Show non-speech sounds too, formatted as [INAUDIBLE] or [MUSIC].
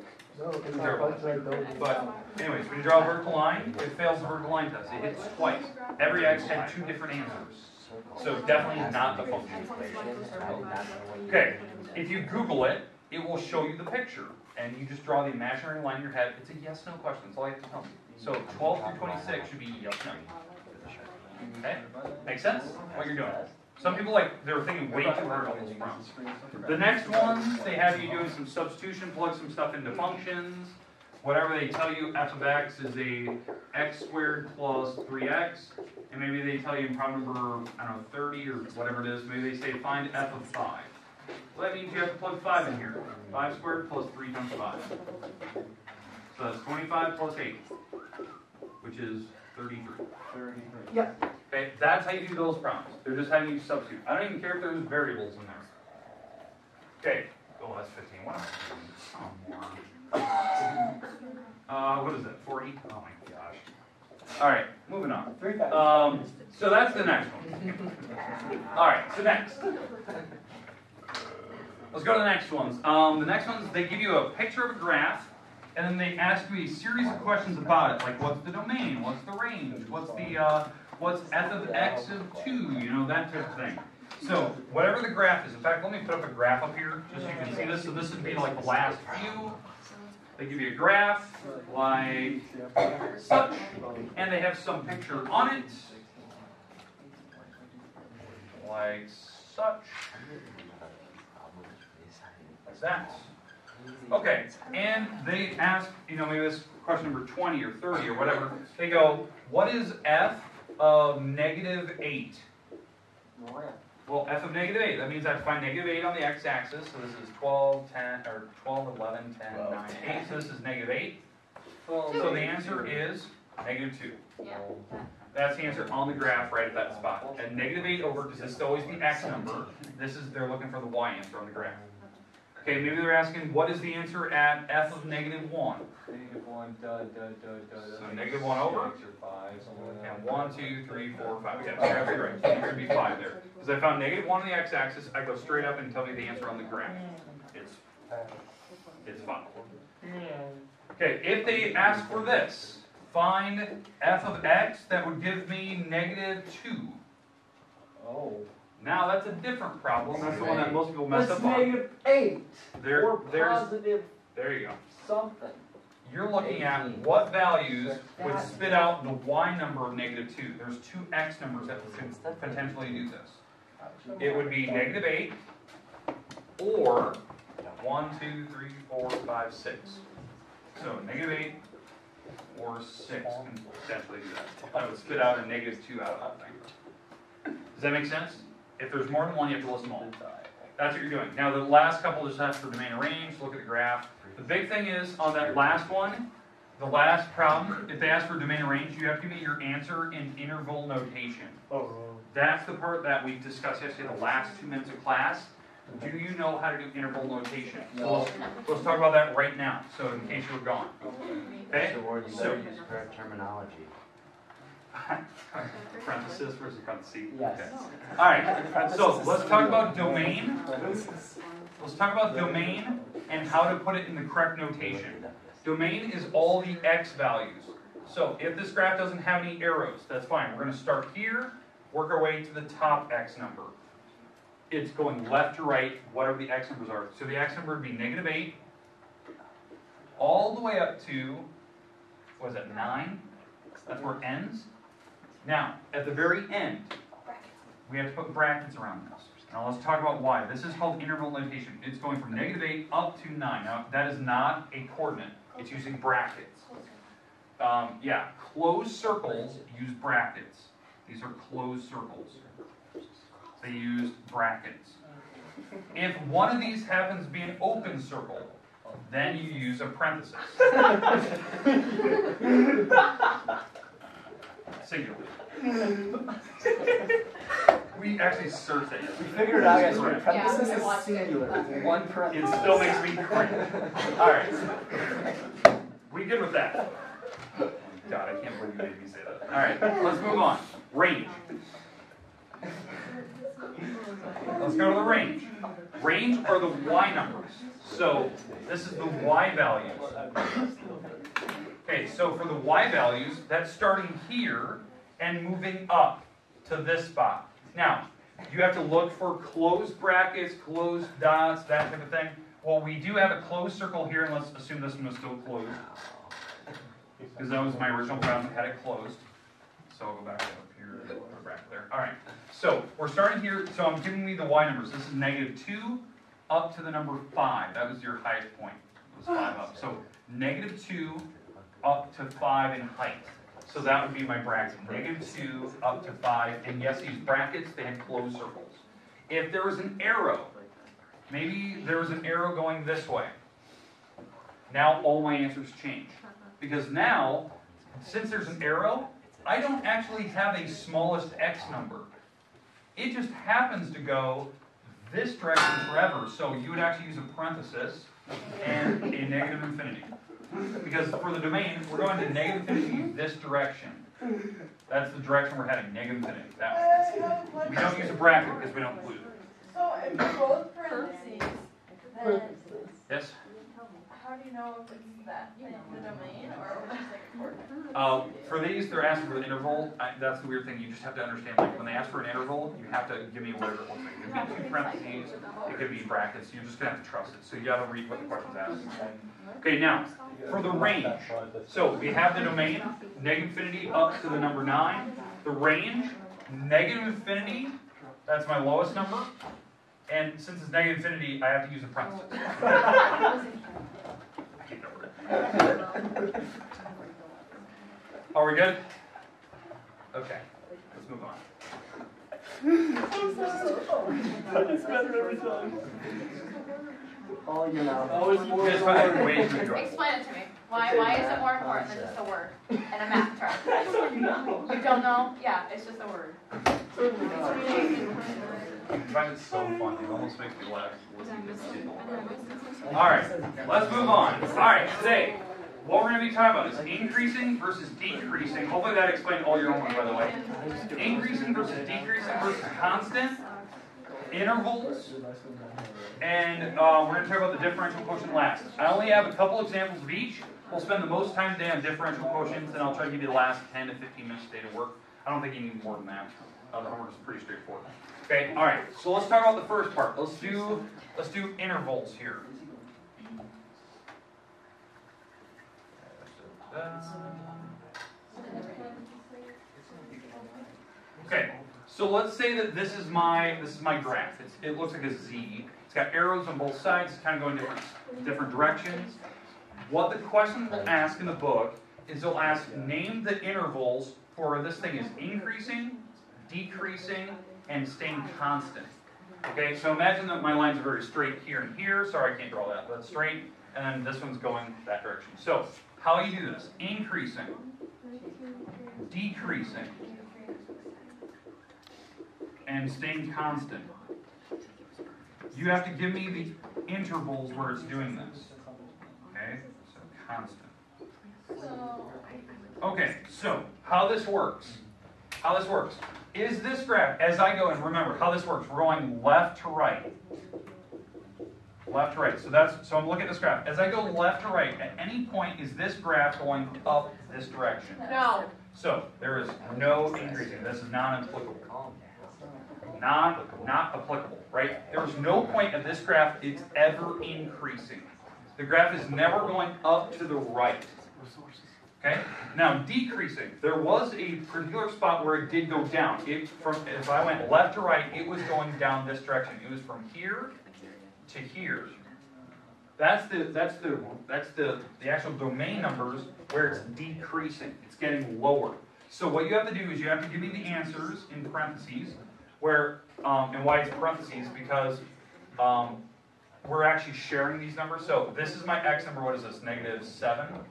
No, it's not Terrible. quite like those. But anyways, when you draw a vertical line, it fails the vertical line test. It hits twice. Every x had two different answers. So definitely not the function. Okay, if you Google it, it will show you the picture. And you just draw the imaginary line in your head. It's a yes, no question. That's all you have to tell me. So 12 through 26 should be yes, no. Okay? Make sense? What you're doing. Some people like, they're thinking way too hard on those problems. The next ones, they have you doing some substitution, plug some stuff into functions. Whatever they tell you, f of x is a x squared plus 3x. And maybe they tell you in problem number, I don't know, 30 or whatever it is, maybe they say find f of 5. Well, that means you have to plug 5 in here. 5 squared plus 3 times 5. So that's 25 plus 8, which is 33. Okay, that's how you do those problems. They're just having you substitute. I don't even care if there's variables in there. Okay, oh, that's 15. What am I doing? Uh, what is that, 40? Oh my gosh. All right, moving on. Three. Um, so that's the next one. All right, so next. Let's go to the next ones. Um, the next ones, they give you a picture of a graph, and then they ask you a series of questions about it, like what's the domain, what's the range, what's the uh, what's f of x of two, you know that type of thing. So whatever the graph is, in fact, let me put up a graph up here just so you can see this. So this would be like the last view. They give you a graph like such, and they have some picture on it, like such, that. Okay, and they ask, you know, maybe this question number 20 or 30 or whatever. They go, what is f of negative 8? Well, f of negative 8, that means I have to find negative 8 on the x-axis, so this is 12, 10, or 12, 11, 10, 9, 8, so this is negative 8. So the answer is negative 2. Yeah. That's the answer on the graph right at that spot. And negative 8 over, because it's always the x number, this is, they're looking for the y answer on the graph. Okay, maybe they're asking, what is the answer at f of negative 1? Negative one, da, da, da, da. So negative 1 over, five, something like that. and 1, 2, 3, 4, 5. Yeah, absolutely right. So There's going to be 5 there. Because I found negative 1 on the x-axis, I go straight up and tell me the answer on the graph. It's, it's 5. Okay, if they ask for this, find f of x, that would give me negative 2. Oh. Now that's a different problem. That's the one that most people mess It's up on. negative eight There, or there's, positive there you go. something. You're looking at what values would spit out the y number of negative two. There's two x numbers that could potentially do this. It would be negative eight, or one, two, three, four, five, six. So negative eight or six can potentially do that. That would spit out a negative two out of that thing. Does that make sense? If there's more than one, you have to list them all. That's what you're doing. Now, the last couple just ask for domain and range, look at the graph. The big thing is, on that last one, the last problem, if they ask for domain and range, you have to give me your answer in interval notation. Oh. That's the part that we discussed yesterday, the last two minutes of class. Do you know how to do interval notation? No. Let's, let's talk about that right now, so in case you were gone. Okay? So word, So- use correct terminology. Parenthesis versus parentheses. Yes. Okay. All right, so let's talk about domain. Let's talk about domain and how to put it in the correct notation. Domain is all the x values. So if this graph doesn't have any arrows, that's fine. We're going to start here, work our way to the top x number. It's going left to right, whatever the x numbers are. So the x number would be negative 8, all the way up to, what is that, 9? That's where it ends. Now, at the very end, we have to put brackets around this. Now let's talk about why. This is called interval notation. It's going from negative 8 up to 9. Now, that is not a coordinate. It's using brackets. Um, yeah, closed circles use brackets. These are closed circles. They use brackets. If one of these happens to be an open circle, then you use a parenthesis. [LAUGHS] Singular. [LAUGHS] We actually searched that We figured it out, guys. Right. Parenthesis Yeah, I is singular. One It still makes me cringe. Alright. We good with that? God, I can't believe you made me say that. Alright, let's move on. Range. Let's go to the range. Range are the y numbers. So this is the y values. Okay, so for the y values, that's starting here and moving up to this spot. Now, you have to look for closed brackets, closed dots, that type of thing. Well, we do have a closed circle here, and let's assume this one is still closed. Because that was my original problem, had it closed. So I'll go back up here, and there. All right, so we're starting here, so I'm giving me the y numbers. This is negative two up to the number five. That was your highest point, it was five up. So negative two up to five in height. So that would be my bracket, negative two up to five, and yes, these brackets, they had closed circles. If there was an arrow, maybe there was an arrow going this way. Now all my answers change. Because now, since there's an arrow, I don't actually have a smallest x number. It just happens to go this direction forever, so you would actually use a parenthesis and a negative infinity. Because for the domain, we're going to negative infinity this direction. That's the direction we're heading, negative infinity. That way. We don't use a bracket because we don't include. So if they're both parentheses, then Yes? How do you know if it's that, like the domain or if it's like a coordinate? Uh, for these, they're asking for the interval. I, that's the weird thing. You just have to understand, like, when they ask for an interval, you have to give me whatever it looks like. It could be two parentheses, it could be brackets. You're just gonna have to trust it. So you gotta read what the question's asking. Okay, now, for the range. So we have the domain, negative infinity up to the number nine. The range, negative infinity, that's my lowest number. And since it's negative infinity, I have to use a parenthesis. [LAUGHS] [LAUGHS] I can't remember it. Are we good? Okay, let's move on. [LAUGHS] It's better every time. All you know. Oh, Always more. Just find ways to. Explain it to me. Why, why is it more important than just a word and a math term? [LAUGHS] You don't know? Yeah, it's just a word. I find it so fun. It almost makes me laugh listening to this. All right, let's move on. All right, today, what we're going to be talking about is increasing versus decreasing. Hopefully that explained all your homework, by the way. Increasing versus decreasing versus constant, intervals, and uh, we're going to talk about the differential quotient last. I only have a couple examples of each. We'll spend the most time today on differential quotients, and I'll try to give you the last 10 to 15 minutes today to work. I don't think you need more than that. Uh, the homework is pretty straightforward. Okay, all right. So let's talk about the first part. Let's do let's do intervals here. Okay, so let's say that this is my this is my graph. It's, it looks like a Z. It's got arrows on both sides, kind of going different different directions. What the question will ask in the book is it'll ask name the intervals for this thing is increasing, decreasing, and staying constant. Okay, so imagine that my lines are very straight here and here. Sorry, I can't draw that, but straight, and then this one's going that direction. So, how you do this? Increasing, decreasing, and staying constant. You have to give me the intervals where it's doing this. Okay, so constant. Okay, so how this works. How this works. Is this graph, as I go, and remember how this works, we're going left to right. Left to right. So that's so I'm looking at this graph. As I go left to right, at any point is this graph going up this direction? No. So there is no increasing. This is non-applicable. Non, not applicable, right? There's no point of this graph it's ever increasing. The graph is never going up to the right. Okay? Now decreasing. There was a particular spot where it did go down. It from if I went left to right, it was going down this direction. It was from here to here. That's the that's the that's the, the actual domain numbers where it's decreasing. It's getting lower. So what you have to do is you have to give me the answers in parentheses, where um, and why it's parentheses because um, we're actually sharing these numbers. So this is my x number. What is this? Negative seven.